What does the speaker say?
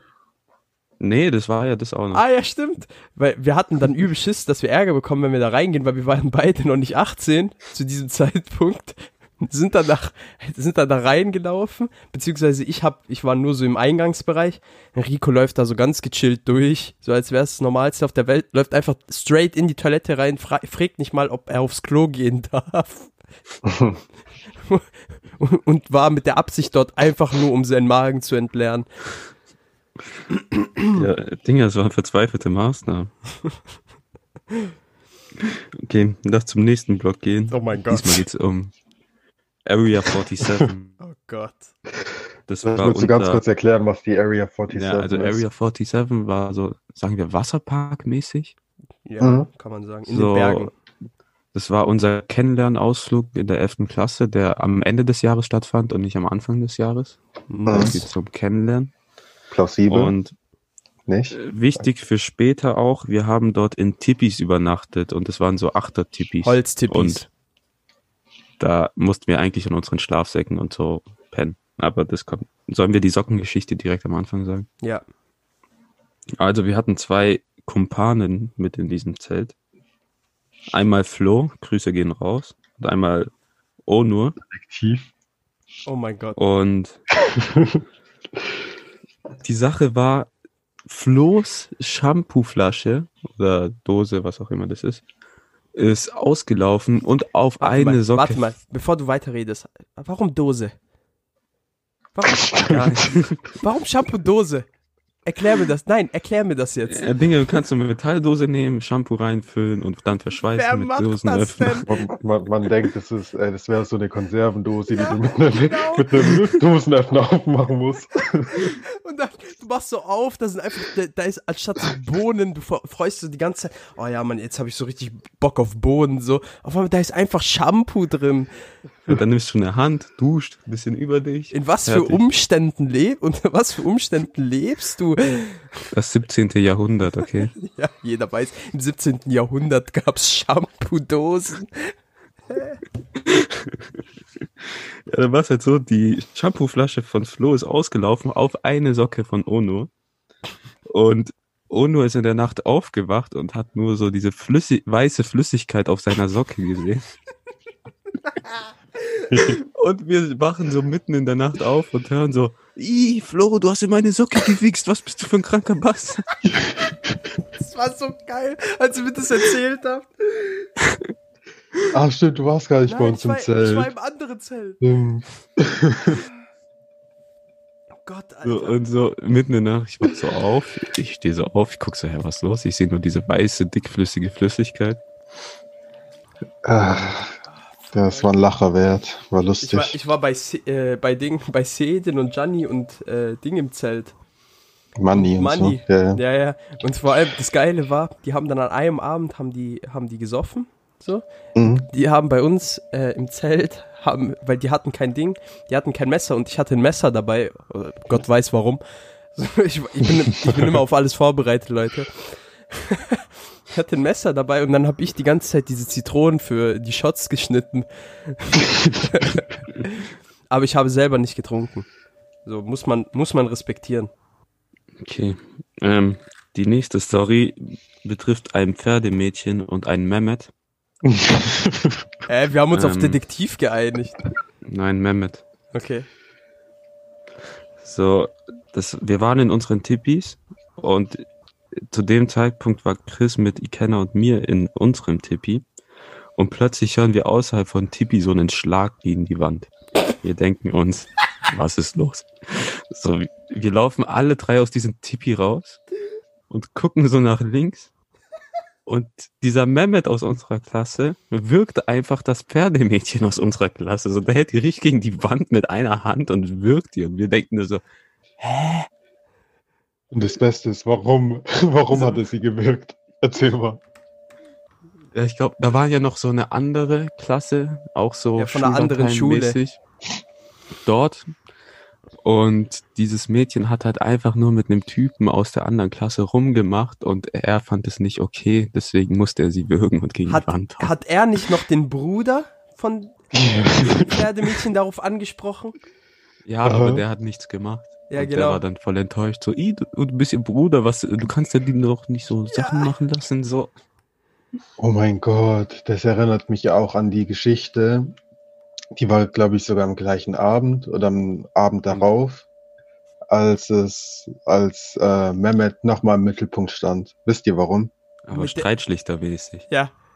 Nee, das war ja das auch noch. Ah ja, stimmt. Weil wir hatten dann übel Schiss, dass wir Ärger bekommen, wenn wir da reingehen, weil wir waren beide noch nicht 18 zu diesem Zeitpunkt. Sind dann nach, sind dann da reingelaufen, beziehungsweise ich hab, ich war nur so im Eingangsbereich. Enrico läuft da so ganz gechillt durch, so als wäre es das Normalste auf der Welt, läuft einfach straight in die Toilette rein, fra fragt nicht mal, ob er aufs Klo gehen darf. und war mit der Absicht dort einfach nur, um seinen Magen zu entleeren. Ja, Dinger, das waren verzweifelte Maßnahmen. Okay, lass zum nächsten Block gehen. Oh mein Diesmal geht's um Area 47. Oh Gott. Das Das war willst du ganz kurz erklären, was die Area 47 Ja, also ist. Area 47 war so, sagen wir, Wasserpark-mäßig. Ja, Mhm. kann man sagen. In So, den Bergen. Das war unser Kennenlernausflug in der 11. Klasse, der am Ende des Jahres stattfand und nicht am Anfang des Jahres. Das geht zum Kennenlernen. Plausibel, Und nicht? äh, wichtig für später auch, wir haben dort in Tippis übernachtet und es waren so Achter-Tippis. Holztippis. Und da mussten wir eigentlich in unseren Schlafsäcken und so pennen. Aber das kommt. Sollen wir die Sockengeschichte direkt am Anfang sagen? Ja. Also wir hatten zwei Kumpanen mit in diesem Zelt. Einmal Flo, Grüße gehen raus, und einmal Onur. Aktiv. Oh mein Gott. Und die Sache war, Flo's Shampooflasche oder Dose, was auch immer das ist, ist ausgelaufen und auf Warte eine mal, Socke. Warte mal, bevor du weiterredest. Warum Dose? Warum, warum Shampoo-Dose? Erklär mir das. Nein, erklär mir das jetzt. äh, Dinge, du kannst eine Metalldose nehmen, Shampoo reinfüllen und dann verschweißen Wer mit macht Dosenöffner. das denn? Man, man, man denkt, das, ist, äh, das wäre so eine Konservendose, Ja, die du mit einem, genau. mit einem Dosenöffner aufmachen musst. Und dann, du machst so auf, da sind einfach, da, da ist anstatt so Bohnen, du fre- freust du die ganze Zeit, oh ja, Mann, jetzt habe ich so richtig Bock auf Bohnen, so. Auf einmal, da ist einfach Shampoo drin. Und dann nimmst du eine Hand, duscht ein bisschen über dich. In was für Fertig. Umständen leb unter was für Umständen lebst du? Das 17. Jahrhundert, okay. Ja, jeder weiß, im 17. Jahrhundert gab's Shampoo-Dosen. Ja, dann war es halt so, die Shampooflasche von Flo ist ausgelaufen auf eine Socke von Ono. Und Ono ist in der Nacht aufgewacht und hat nur so diese flüssig, weiße Flüssigkeit auf seiner Socke gesehen. und wir wachen so mitten in der Nacht auf und hören so, Ih, Flo, du hast in meine Socke gewichst, was bist du für ein kranker Bass? Das war so geil, als ihr mir das erzählt habt. Ach stimmt, du warst gar nicht bei Nein, uns ich im war, ich war Zelt. im anderen Zelt. Oh Gott, So, Alter. und so mitten in der Nacht, ich wach so auf, ich stehe so auf, ich guck so, hä, was ist los? Ich sehe nur diese weiße, dickflüssige Flüssigkeit. Ah, Das war ein Lacher wert. War Ich lustig. war, ich war bei, Se äh, bei Ding, bei Sedin und Gianni und äh, Ding im Zelt. Money und Money. so. Ja, ja. Ja, ja. Und vor allem, das Geile war, die haben dann an einem Abend, haben die, haben die gesoffen. So. Mhm. Die haben bei uns äh, im Zelt, haben, weil die hatten kein Ding, die hatten kein Messer und ich hatte ein Messer dabei. Gott weiß warum. So, Ich, ich, bin, ich bin immer auf alles vorbereitet, Leute. Ich hatte ein Messer dabei und dann habe ich die ganze Zeit diese Zitronen für die Shots geschnitten. Aber ich habe selber nicht getrunken. So muss man, muss man respektieren. Okay. Ähm, die nächste Story betrifft ein Pferdemädchen und einen Mehmet. Äh, wir haben uns auf Ähm. Detektiv geeinigt. Nein, Mehmet. Okay. So, das, wir waren in unseren Tippis und zu dem Zeitpunkt war Chris mit Ikenna und mir in unserem Tippi und plötzlich hören wir außerhalb von Tippi so einen Schlag gegen die Wand. Wir denken uns, was ist los? So, wir laufen alle drei aus diesem Tippi raus und gucken so nach links und dieser Mehmet aus unserer Klasse wirkt einfach das Pferdemädchen aus unserer Klasse. So, der hält die richtig gegen die Wand mit einer Hand und wirkt die. Und wir denken nur so, Und das Beste ist, warum, warum Also- hat es sie gewirkt? Erzähl mal. ja, ich glaube, da war ja noch so eine andere Klasse, auch so Ja, von einer anderen Schule. Dort. Und dieses Mädchen hat halt einfach nur mit einem Typen aus der anderen Klasse rumgemacht und er fand es nicht okay, deswegen musste er sie würgen und gegen Hat, die Wand hauen. hat er nicht noch den Bruder von dem Pferdemädchen darauf angesprochen? Ja, Aha. aber der hat nichts gemacht. Ja, und genau. Der war dann voll enttäuscht. So, "Ih, du, du bist ihr Bruder, was, du kannst ja die noch nicht so Sachen machen lassen. So, Oh mein Gott, das erinnert mich auch an die Geschichte. Die war, glaube ich, sogar am gleichen Abend oder am Abend darauf, als es, als äh, Mehmet nochmal im Mittelpunkt stand. Wisst ihr warum? aber Mit der- streitschlichtermäßig. Ja.